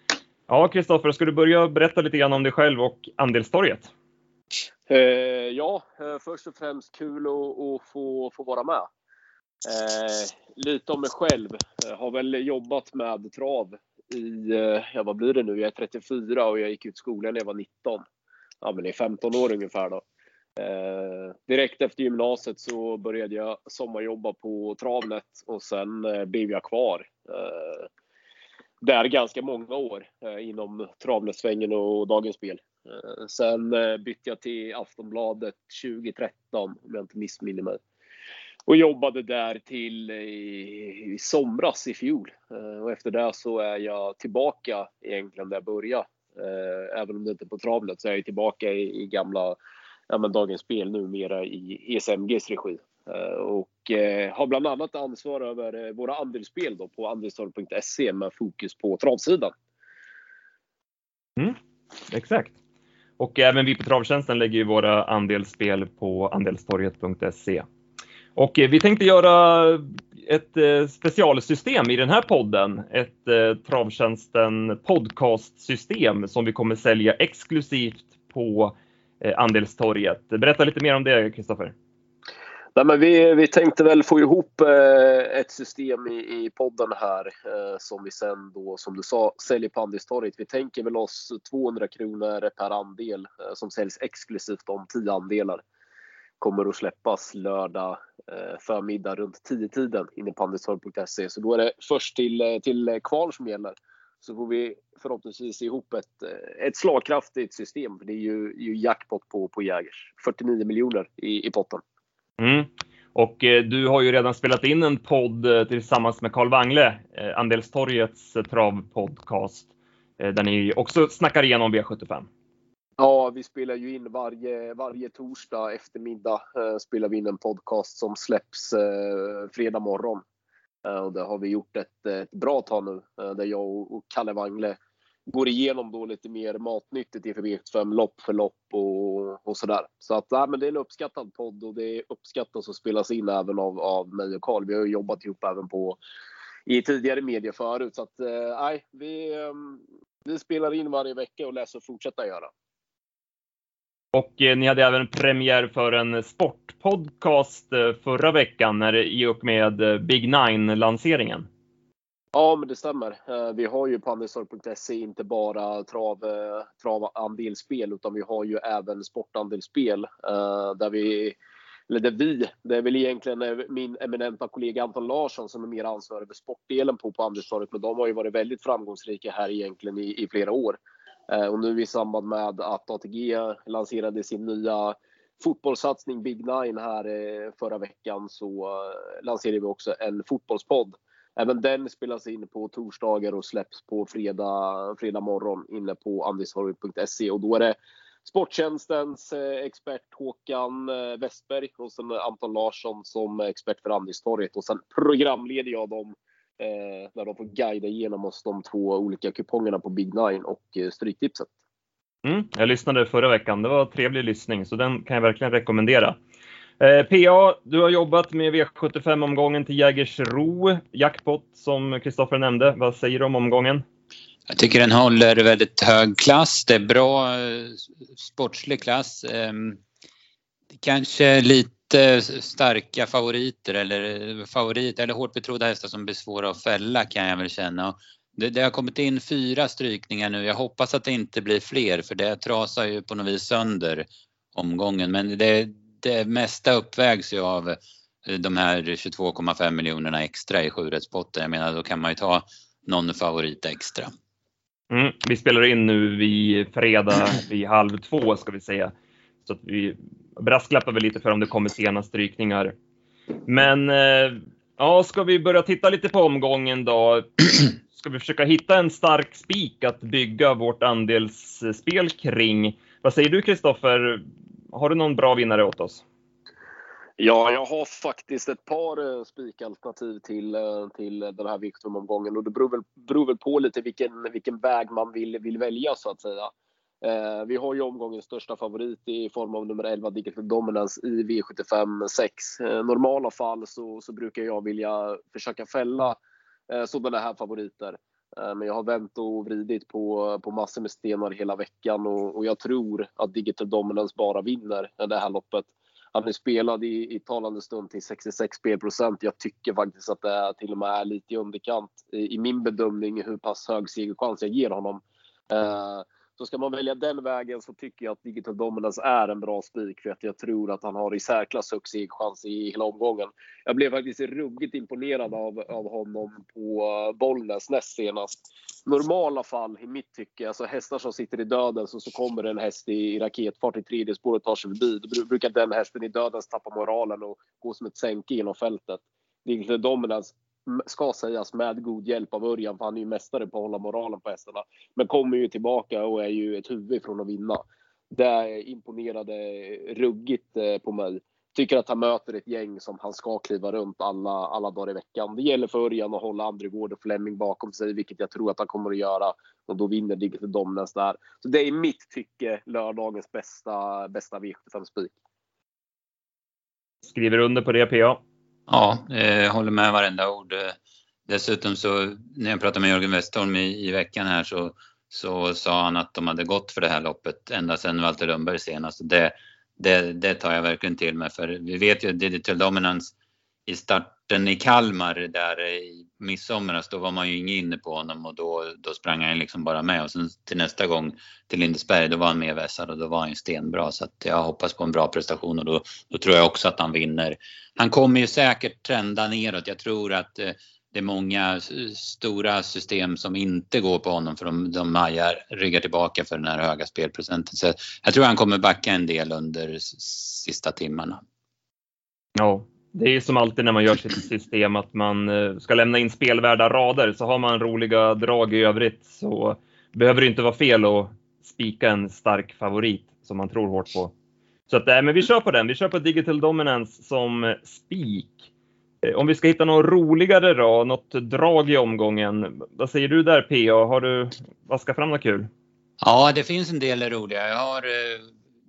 Ja, Kristoffer, ska du börja berätta lite grann om dig själv och Andelstorget? Eh, ja, eh, först och främst kul att, få, få vara med. Eh, lite om mig själv. Jag har väl jobbat med trav i, eh, ja vad blir det nu, jag är 34 och jag gick ut skolan när jag var 19. Ja men det är 15 år ungefär då. Eh, direkt efter gymnasiet så började jag sommarjobba på Travnet och sen eh, blev jag kvar. Eh, där ganska många år eh, inom Travnetsvängen och Dagens Spel. Eh, sen eh, bytte jag till Aftonbladet 2013 om jag inte missminner mig och jobbade där till i, i somras i fjol. Eh, och efter det så är jag tillbaka egentligen där jag började. Eh, även om det inte är på Travlet så är jag tillbaka i, i gamla ja, men Dagens Spel numera i ESMGs regi. Eh, och eh, har bland annat ansvar över eh, våra andelsspel då på andelstorg.se med fokus på travsidan. Mm, exakt. Och även vi på Travtjänsten lägger ju våra andelsspel på andelstorget.se. Och eh, vi tänkte göra ett eh, specialsystem i den här podden, ett eh, Travtjänsten podcastsystem som vi kommer sälja exklusivt på Andelstorget. Berätta lite mer om det, Kristoffer. Nej, men vi, vi tänkte väl få ihop eh, ett system i, i podden här eh, som vi sen då, som du sa, säljer på Andelstorget. Vi tänker väl oss 200 kronor per andel eh, som säljs exklusivt om 10 andelar kommer att släppas lördag eh, förmiddag runt 10-tiden inne på andelstorg.se. Så då är det först till, eh, till eh, kval som gäller. Så får vi förhoppningsvis ihop ett, ett slagkraftigt system. För det är ju, ju jackpot på, på Jägers. 49 miljoner i, i potten. Mm. Och eh, du har ju redan spelat in en podd eh, tillsammans med Carl Wangle, eh, Andelstorgets travpodcast, där ni också snackar igenom V75. Ja, vi spelar ju in varje, varje torsdag eftermiddag eh, spelar vi in en podcast som släpps eh, fredag morgon. Eh, och det har vi gjort ett, ett bra tag nu eh, där jag och, och Kalle Wangle går igenom då lite mer matnyttigt inför V75 lopp för lopp och, och sådär. Så att nej, men det är en uppskattad podd och det uppskattas att spelas in även av, av mig och Karl. Vi har ju jobbat ihop även på i tidigare medier förut. Så att eh, nej, vi, eh, vi spelar in varje vecka och läser och fortsätta göra. Och eh, ni hade även premiär för en sportpodcast eh, förra veckan när, i och med eh, Big Nine-lanseringen. Ja, men det stämmer. Eh, vi har ju på andelstorg.se inte bara trav, eh, travandelsspel utan vi har ju även sportandelsspel eh, där vi eller där vi, det är väl egentligen min eminenta kollega Anton Larsson som är mer ansvarig för sportdelen på, på Andelstorget, men de har ju varit väldigt framgångsrika här egentligen i, i flera år. Eh, och nu i samband med att ATG lanserade sin nya fotbollssatsning Big Nine här eh, förra veckan så eh, lanserade vi också en fotbollspodd. Även den spelas in på torsdagar och släpps på fredag, fredag morgon inne på andistorget.se och då är det Sporttjänstens expert Håkan Westberg och sen Anton Larsson som expert för Andistorget och sen programleder jag dem eh, när de får guida igenom oss de två olika kupongerna på Big Nine och eh, Stryktipset. Mm, jag lyssnade förra veckan. Det var trevlig lyssning, så den kan jag verkligen rekommendera. Eh, PA, du har jobbat med V75-omgången till Jägersro, jackpot som Kristoffer nämnde. Vad säger du om omgången? Jag tycker den håller väldigt hög klass. Det är bra eh, sportslig klass. Ehm, kanske lite starka favoriter eller eh, favoriter eller hårt betrodda hästar som blir svåra att fälla kan jag väl känna. Det, det, har kommit in fyra strykningar nu. Jag hoppas att det inte blir fler för det trasar ju på något vis sönder omgången. Men det, det mesta uppvägs ju av eh, de här 22,5 miljonerna extra i sjurättspotten. Jag menar då kan man ju ta någon favorit extra. Mm, vi spelar in nu vid fredag vid halv två ska vi säga. Så att vi brasklappar väl lite för om det kommer sena strykningar. Men eh, ja, ska vi börja titta lite på omgången då? Ska vi försöka hitta en stark spik att bygga vårt andelsspel kring? Vad säger du Kristoffer? Har du någon bra vinnare åt oss? Ja, jag har faktiskt ett par eh, spikalternativ till, eh, till den här Victor-omgången och det beror väl, beror väl på lite vilken, vilken väg man vill, vill välja så att säga. Eh, vi har ju omgångens största favorit i form av nummer 11 Digital Dominance i V75 6. Eh, normala fall så, så brukar jag vilja försöka fälla eh, sådana här favoriter. Eh, men jag har vänt och vridit på, på massor med stenar hela veckan och, och jag tror att Digital Dominance bara vinner det här loppet. Han är spelad i, i talande stund till 66 spelprocent. Jag tycker faktiskt att det till och med är lite i underkant i, i min bedömning hur pass hög segerchans jag ger honom. Eh, så ska man välja den vägen så tycker jag att Digital Dominance är en bra spik för att jag tror att han har i särklass högst chans i hela omgången. Jag blev faktiskt ruggigt imponerad av, av honom på eh, Bollnäs näst senast. Normala fall i mitt tycke, alltså hästar som sitter i döden så, så kommer en häst i, i raketfart i tredje spåret och tar sig förbi. Då brukar den hästen i dödens tappa moralen och gå som ett sänke genom fältet. Digital Dominance ska sägas med god hjälp av Örjan, för han är ju mästare på att hålla moralen på hästarna. Men kommer ju tillbaka och är ju ett huvud från att vinna. Det imponerade ruggigt eh, på mig. Tycker att han möter ett gäng som han ska kliva runt alla, alla dagar i veckan. Det gäller för Örjan att hålla Andregård och Flemming bakom sig, vilket jag tror att han kommer att göra. Och då vinner Digital Dominance där. Så det är i mitt tycke lördagens bästa, bästa V75-spik. Skriver under på det PA. Ja, eh, jag håller med varenda ord. Eh, dessutom så när jag pratade med Jörgen Westholm i, i veckan här så, så sa han att de hade gått för det här loppet ända sedan Walter Lundberg senast. Det, det, det tar jag verkligen till mig för vi vet ju att Digital Dominance i starten i Kalmar där i midsomras, alltså då var man ju inte inne på honom och då, då sprang han liksom bara med och sen till nästa gång till Lindesberg, då var han mer vässad och då var han stenbra så att jag hoppas på en bra prestation och då, då tror jag också att han vinner. Han kommer ju säkert trenda neråt. Jag tror att eh, det är många stora system som inte går på honom för de, de majar, ryggar tillbaka för den här höga spelprocenten. Så jag tror han kommer backa en del under sista timmarna. Ja, det är som alltid när man gör sitt system att man eh, ska lämna in spelvärda rader. Så har man roliga drag i övrigt så behöver det inte vara fel att spika en stark favorit som man tror hårt på. Så att, men vi kör på den. Vi kör på Digital Dominance som spik. Eh, om vi ska hitta något roligare då, något drag i omgången. Vad säger du där PA? Har du vaskat fram något kul? Ja, det finns en del roliga. Jag har eh,